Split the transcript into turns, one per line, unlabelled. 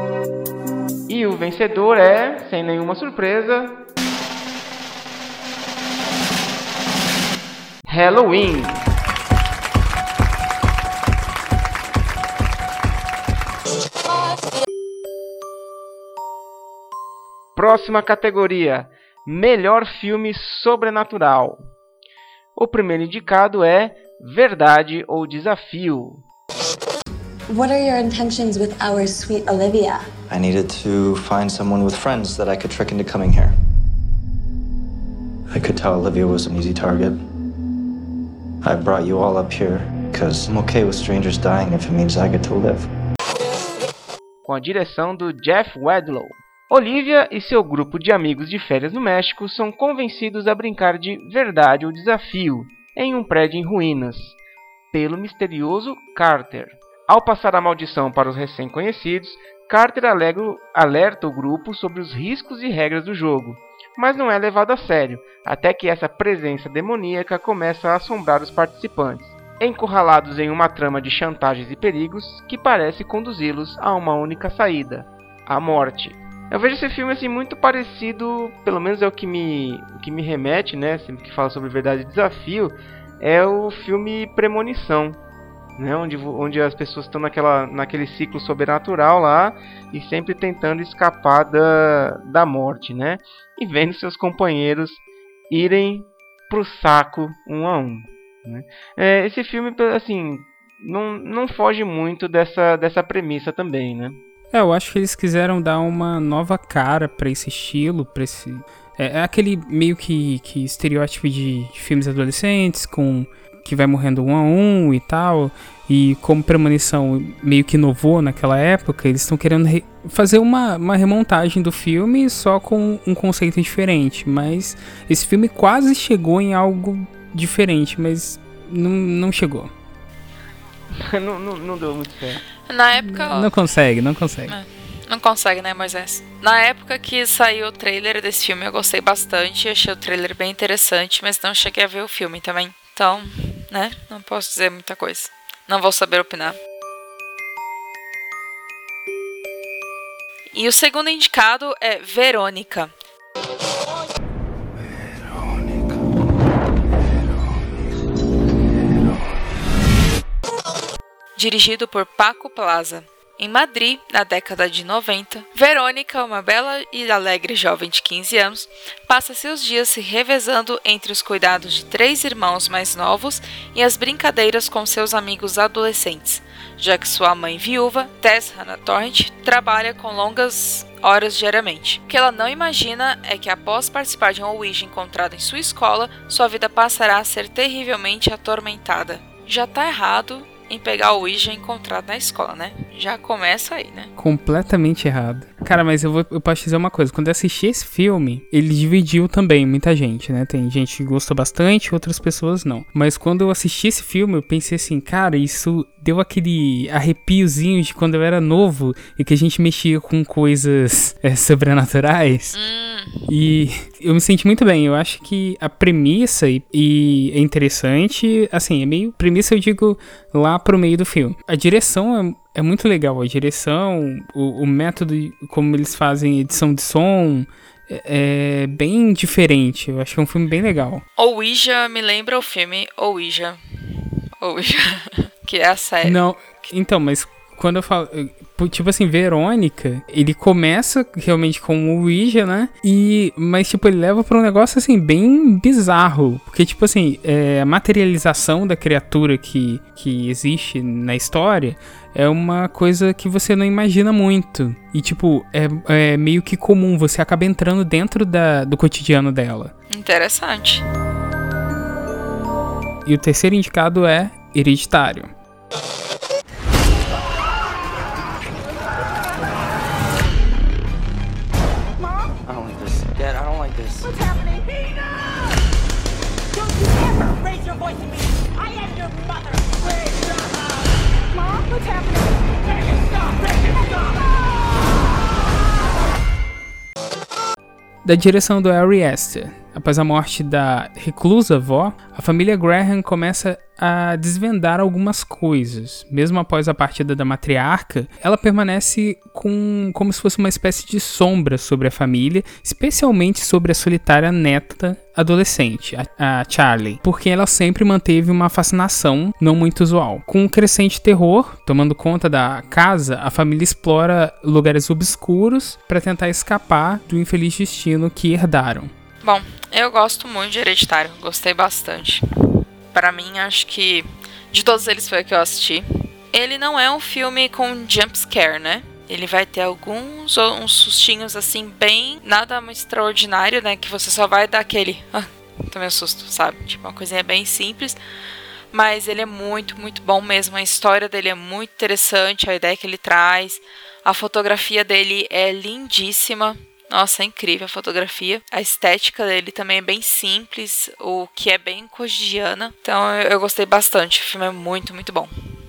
E o vencedor é, sem nenhuma surpresa, Halloween. Próxima categoria: Melhor filme sobrenatural. O primeiro indicado é Verdade ou Desafio.
What are your intentions with our sweet Olivia?
I needed to find someone with friends that I could trick into coming here. I could tell Olivia was an easy target. I brought you all up here because I'm okay with strangers dying if it means I get to live.
Com a direção do Jeff Wedlow. Olivia e seu grupo de amigos de férias no México são convencidos a brincar de verdade ou desafio em um prédio em ruínas pelo misterioso Carter. Ao passar a maldição para os recém-conhecidos, Carter alerta o grupo sobre os riscos e regras do jogo, mas não é levado a sério, até que essa presença demoníaca começa a assombrar os participantes, encurralados em uma trama de chantagens e perigos que parece conduzi-los a uma única saída: a morte. Eu vejo esse filme assim muito parecido, pelo menos é o que me, o que me remete, né, sempre que fala sobre verdade e desafio, é o filme Premonição, né? Onde, onde as pessoas estão naquela, naquele ciclo sobrenatural lá e sempre tentando escapar da, da morte, né? E vendo seus companheiros irem pro saco um a um. Né? É, esse filme, assim, não, não foge muito dessa, dessa premissa também, né?
É, eu acho que eles quiseram dar uma nova cara para esse estilo, para esse é, é, aquele meio que, que estereótipo de, de, filmes adolescentes com que vai morrendo um a um e tal. E como premonição meio que inovou naquela época, eles estão querendo fazer uma, uma remontagem do filme só com um conceito diferente. Mas esse filme quase chegou em algo diferente, mas não, não chegou.
não, não, não, deu muito certo.
Na época.
Não, não consegue, não consegue. É,
não consegue, né, Moisés? Na época que saiu o trailer desse filme, eu gostei bastante. Achei o trailer bem interessante, mas não cheguei a ver o filme também. Então, né, não posso dizer muita coisa. Não vou saber opinar. E o segundo indicado é Verônica. dirigido por Paco Plaza. Em Madrid, na década de 90, Verônica, uma bela e alegre jovem de 15 anos, passa seus dias se revezando entre os cuidados de três irmãos mais novos e as brincadeiras com seus amigos adolescentes, já que sua mãe viúva, Tess Hannah Torrent, trabalha com longas horas diariamente. O que ela não imagina é que após participar de um Ouija encontrado em sua escola, sua vida passará a ser terrivelmente atormentada. Já tá errado em pegar o Ouija encontrado na escola, né? Já começa aí, né?
Completamente errado. Cara, mas eu, vou, eu posso dizer uma coisa. Quando eu assisti esse filme, ele dividiu também muita gente, né? Tem gente que gostou bastante, outras pessoas não. Mas quando eu assisti esse filme, eu pensei assim, cara, isso deu aquele arrepiozinho de quando eu era novo e que a gente mexia com coisas é, sobrenaturais. Hum. E eu me senti muito bem. Eu acho que a premissa e, e, é interessante. Assim, é meio. Premissa eu digo lá pro meio do filme. A direção é, é muito legal. A direção, o, o método, como eles fazem edição de som. É, é bem diferente. Eu acho que é um filme bem legal.
Ouija me lembra o filme Ouija. Ouija. que é a série.
Não, então, mas quando eu falo. Tipo assim, Verônica, ele começa realmente com o Ouija, né? E. Mas, tipo, ele leva pra um negócio assim, bem bizarro. Porque, tipo assim, é, a materialização da criatura que, que existe na história é uma coisa que você não imagina muito. E, tipo, é, é meio que comum, você acaba entrando dentro da, do cotidiano dela.
Interessante.
E o terceiro indicado é Hereditário. Da direção do Harry Astor. Após a morte da reclusa avó, a família Graham começa a desvendar algumas coisas. Mesmo após a partida da matriarca, ela permanece com como se fosse uma espécie de sombra sobre a família, especialmente sobre a solitária neta adolescente, a, a Charlie, porque ela sempre manteve uma fascinação não muito usual. Com um crescente terror tomando conta da casa, a família explora lugares obscuros para tentar escapar do infeliz destino que herdaram.
Bom, eu gosto muito de Hereditário, gostei bastante. Para mim, acho que de todos eles foi o que eu assisti. Ele não é um filme com jump scare, né? Ele vai ter alguns uns sustinhos assim bem nada muito extraordinário, né, que você só vai dar aquele, ah, um susto, sabe? Tipo uma coisinha bem simples. Mas ele é muito, muito bom mesmo. A história dele é muito interessante, a ideia que ele traz. A fotografia dele é lindíssima. Nossa, é incrível a fotografia. A estética dele também é bem simples, o que é bem cotidiana. Então eu, eu gostei bastante. O filme é muito, muito bom.